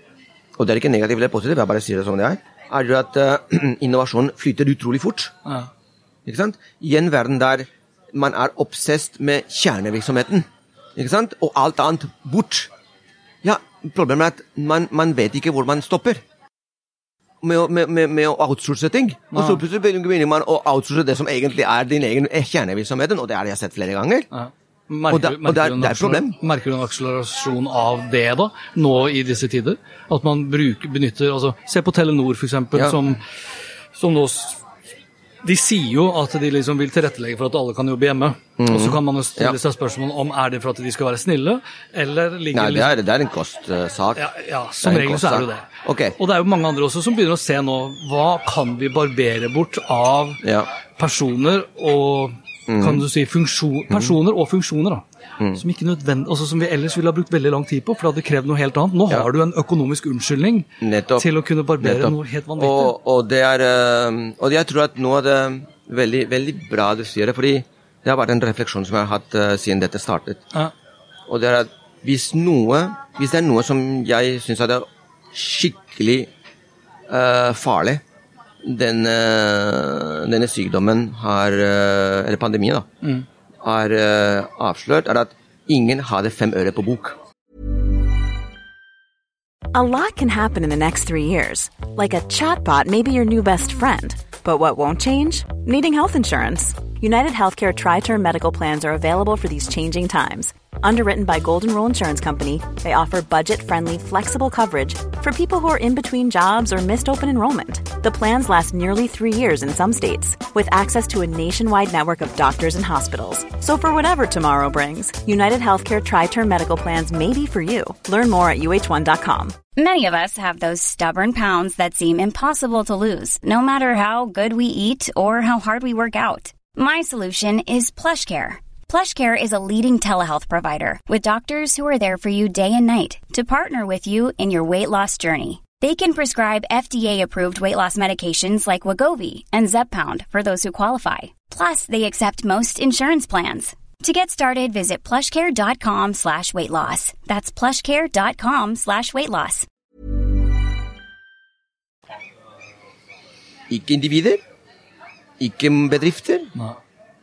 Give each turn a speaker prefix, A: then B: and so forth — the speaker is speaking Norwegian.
A: Og det er ikke negativt eller positivt, jeg bare sier det som det er. Er at uh, innovasjon flyter utrolig fort.
B: ja.
A: Ikke sant? I en verden der man er obsesst med kjernevirksomheten, ikke sant? og alt annet bort. Ja, Problemet er at man, man vet ikke hvor man stopper med å, med, med, med å outsource ting. Og så plutselig begynner man å outsource det som egentlig er din egen kjernevirksomhet, og det har jeg sett flere ganger.
B: ja. Merker,
A: Og det- og det er- det er et problem.
B: Merker du en akselerasjon av det, da, nå i disse tider? At man bruker, benytter altså, Se på Telenor, eksempel,
A: Ja.
B: som, som nå De sier jo at de liksom vil tilrettelegge for at alle kan jobbe hjemme. Og så kan man jo stille seg spørsmål om er det for at de skal være snille, eller ligger
A: Nei, det er, det er en kostsak.
B: ja, ja, som regel så er det jo det.
A: Okay.
B: Og det er jo mange andre også som begynner å se nå hva kan vi barbere bort av
A: Ja.
B: personer og kan du si funksjon, personer og funksjoner. da. Som, ikke nødvend, altså som vi ellers ville ha brukt veldig lang tid på, for det hadde krevd noe helt annet. Nå
A: Ja.
B: har du en økonomisk unnskyldning
A: Nettopp.
B: til å kunne barbere
A: Nettopp.
B: noe helt vanvittig.
A: Og, og det er eh, Og jeg tror at noe av det veldig, veldig bra du sier det, fordi det har vært en refleksjon som jeg har hatt eh, siden dette startet.
B: Ja.
A: Og det er at hvis noe Hvis det er noe som jeg syns er skikkelig uh, farlig den, eh, denne sykdommen har eh, Eller pandemien, da. Har eh, avslørt, er at ingen hadde fem øre på bok.
C: A lot can happen in the next three years. Like a chatbot may be your new best friend. But what won't change? Needing health insurance. United Healthcare Tri Term Medical Plans are available for these changing times. Underwritten by Golden Rule Insurance Company, they offer budget friendly, flexible coverage for people who are in between jobs or missed open enrollment. The plans last nearly three years in some states, with access to a nationwide network of doctors and hospitals. So, for whatever tomorrow brings, United Healthcare Tri Term Medical Plans may be for you. Learn more at uh1.com.
D: Many of us have those stubborn pounds that seem impossible to lose, no matter how good we eat or how hard we work out. My solution is PlushCare. PlushCare is a leading telehealth provider with doctors who are there for you day and night to partner with you in your weight loss journey. They can prescribe FDA-approved weight loss medications like Wagovi and Zepbound for those who qualify. Plus, they accept most insurance plans. To get started, visit plushcare.com slash weight loss. That's plushcare.com slash weight loss.
A: Ikke individer, ikke bedrifter,
B: Nei.